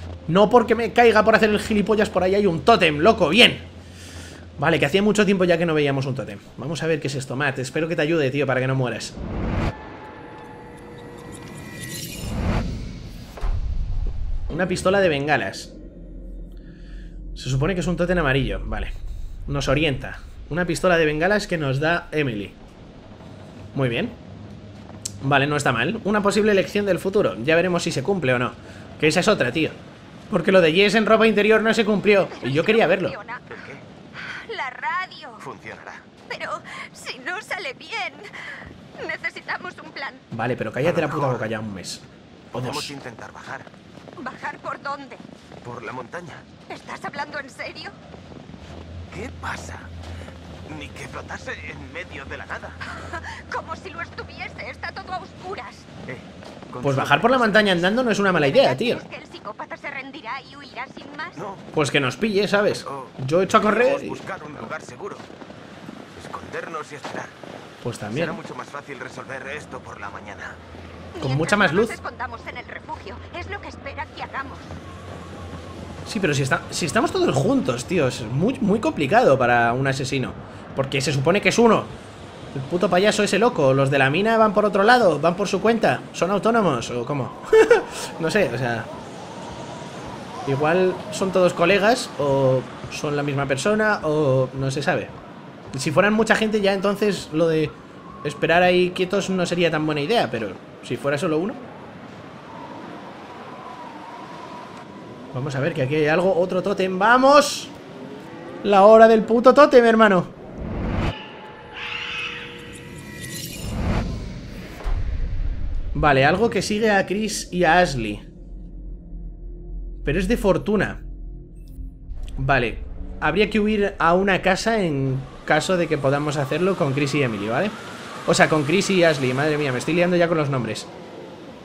No porque me caiga por hacer el gilipollas por ahí hay un tótem, loco, bien. Vale, que hacía mucho tiempo ya que no veíamos un tótem. Vamos a ver qué es esto, Matt. Espero que te ayude, tío, para que no mueras. Una pistola de bengalas. Se supone que es un tótem amarillo, vale. Nos orienta. Una pistola de bengalas que nos da Emily. Muy bien. Vale, no está mal. Una posible elección del futuro. Ya veremos si se cumple o no. Que esa es otra, tío. Porque lo de Jess en ropa interior no se cumplió. Y yo quería verlo. Funciona. ¿El qué? La radio. Funcionará. Pero si no sale bien, necesitamos un plan. Vale, pero cállate la puta boca ya un mes. O Podemos dos. intentar bajar. ¿Bajar por dónde? Por la montaña. ¿Estás hablando en serio? ¿Qué pasa? Ni que flotase en medio de la nada. Como si lo estuviese. Está todo a oscuras. Eh, Pues bajar por la montaña andando no es una mala idea, tío. ¿Crees que el psicópata se rendirá y huirá sin más? No. Pues que nos pille, ¿sabes? pero Yo he hecho a correr y... buscar un lugar seguro. Escondernos y esperar. Pues también. Será mucho más fácil resolver esto por la mañana. Con Mientras mucha más luz. Nos escondamos en el refugio. Es lo que espera que hagamos. Sí, pero si, está, si estamos todos juntos, tío, es muy, muy complicado para un asesino. Porque se supone que es uno. El puto payaso ese loco. Los de la mina van por otro lado, van por su cuenta. ¿Son autónomos o cómo? no sé, o sea... Igual son todos colegas o son la misma persona o no se sabe. Si fueran mucha gente ya entonces lo de esperar ahí quietos no sería tan buena idea, pero si fuera solo uno... Vamos a ver que aquí hay algo, otro tótem. ¡Vamos! La hora del puto tótem, hermano. Vale, algo que sigue a Chris y a Ashley. Pero es de fortuna. Vale, habría que huir a una casa en caso de que podamos hacerlo con Chris y Emily, ¿vale? O sea, con Chris y Ashley, madre mía, me estoy liando ya con los nombres.